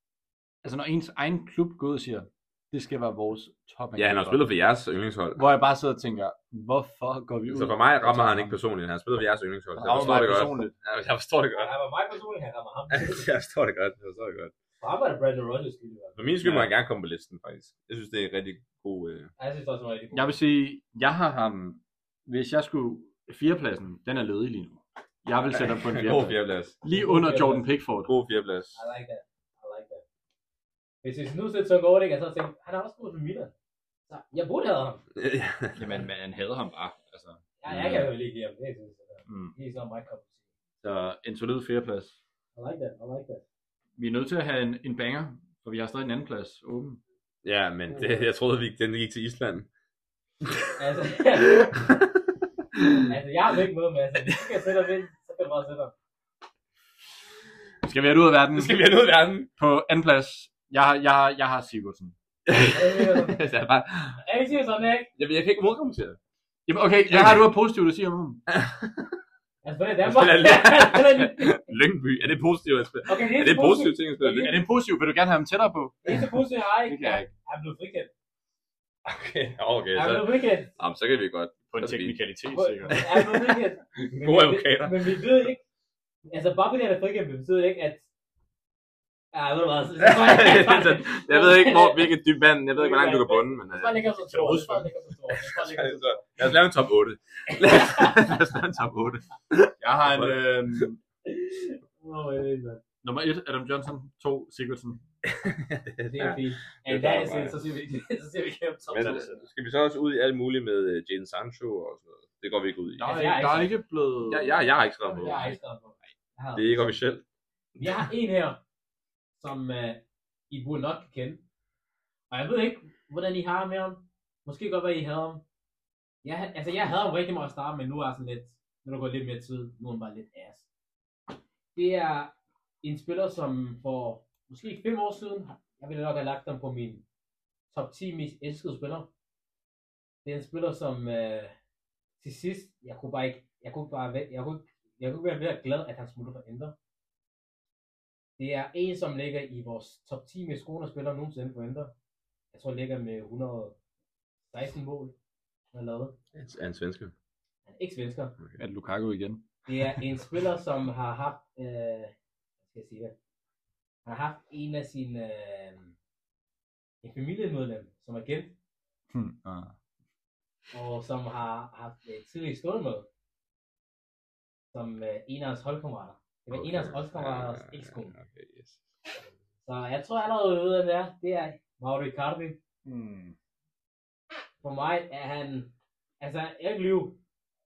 altså når ens egen klub går ud og siger, det skal være vores top. Ja, han har spillet for jeres yndlingshold. Hvor jeg bare sidder og tænker, hvorfor går vi ud? Så for mig rammer han ikke personligt. Han har spillet for jeres yndlingshold. Så jeg rammer forstår mig det godt. personligt. Ja, Jeg forstår det godt. Han var meget personlig, han rammer ham. Jeg forstår det godt. Jeg forstår det godt. For ham var det Brandon Rodgers, skulle det være. For min skyld må han gerne komme på listen, faktisk. Jeg synes, det er en rigtig god... Øh... Jeg synes også, han var rigtig god. Jeg vil sige, jeg har ham, hvis jeg skulle, firepladsen, den er ledig lige nu. Jeg vil sætte ham på en god fjerdeplads. fjerdeplads. Lige under Jordan Pickford. God fjerdeplads. I like that. I like that. Hvis jeg nu sætter så godt, ikke? Og så tænkte, han har også gået til Milan. Så jeg burde have ham. Jamen, man hader ham bare. Altså. Ja, jeg kan jo lige give ham. Det synes jeg. Mm. He's not my cup of tea. Så en solid fjerdeplads. I like that. I like that. Vi er nødt til at have en, en banger, for vi har stadig en anden plads åben. Ja, men det, jeg troede, vi, den gik til Island. Altså, altså jeg har jo ikke noget med. Altså, hvis du kan sætte ham ind, så kan du bare sætte ham. Skal vi have det ud af verden? Nu skal vi have noget i verden. På anden plads, jeg, har- jeg, har- jeg har Sigurdsson. det er bare... Er det siger sådan, ikke? Jamen, jeg kan ikke modkommentere det. Jamen okay, hvad har du af positivt at sige om ham? Altså, for det er Danmark. Han spiller lidt. Han spiller lidt. Lyngby, er det positivt? at spille? Okay, det Er er det så en positiv positivt. ting at spille? Er det en positiv? Vil du gerne have ham tættere på? Det er så positivt, jeg har ikke. Det kan jeg ikke. Han blev frikendt. Okay, okay. Han Så, blev frikendt. jamen, så kan vi godt. På en teknikalitet Han blev frikendt. Men Gode vi- advokater. Men vi ved ikke, altså bare fordi han er frikendt, betyder det ikke, at... Ah, ved du hvad, så jeg ved ikke, hvor, hvilket dyb vand, jeg ved ikke, hvor langt du kan bunde, men... Så øh, bare ligger så kan du stor, så huske, bare ligger så stor, så bare ligger så Så, Altså, Lad os lave en top 8. Lad os, lad os lave en top 8. Jeg har en øh, stor. Åh, jeg ved ikke, nummer 1, Adam Johnson, 2, Sigurdsson. Det er fint. And Det er that bare is it, mig. så siger vi så siger vi ikke om top Men 2. øh, skal vi så også ud i alt muligt med øh, Jane Sancho og sådan noget? Det går vi ikke ud i. Der er, Altså, jeg er der er ikke- ikke blevet... Jeg, jeg, jeg har ikke skrevet noget. Jeg har ikke skrevet på. Jeg har- Det er ikke officielt. Vi har en her, som øh, I burde nok kan kende. Og jeg ved ikke, hvordan I har det med ham. Måske godt, hvad I havde ham. Jeg, ha- altså, jeg havde ham rigtig meget at starte, men nu er jeg sådan lidt, nu er der gået lidt mere tid, nu er han bare lidt ass. Det er en spiller, som for måske fem år siden, jeg ville nok have lagt ham på min top 10 mest elskede spillere. Det er en spiller, som øh, til sidst, jeg kunne bare ikke, jeg kunne bare, væ- jeg kunne, ikke- jeg kunne ikke være mere glad, at han smutter fra Inter. Det er en, som ligger i vores top 10 mest scorende spillere nogensinde på Inter. Jeg tror, han ligger med 116 mål. Han har lavet. Er- Er en svensker. Han er ikke svensker. Er det Lukaku igen? Det er en spiller, som har haft, øh, hvad skal jeg sige det? Han har haft en af sine, øh, en familiemedlem, som er kendt, Hmm. Ah. og som har haft øh, tidligere stået med, som øh, en af hans holdkammerater. Det var okay. en af hans holdkammeraters Ah, ekskone. Okay, yes. Så jeg tror allerede, jeg ved, hvem det er. Det er Mauro Icardi. Hmm. For mig er han, altså jeg kan ikke lyve.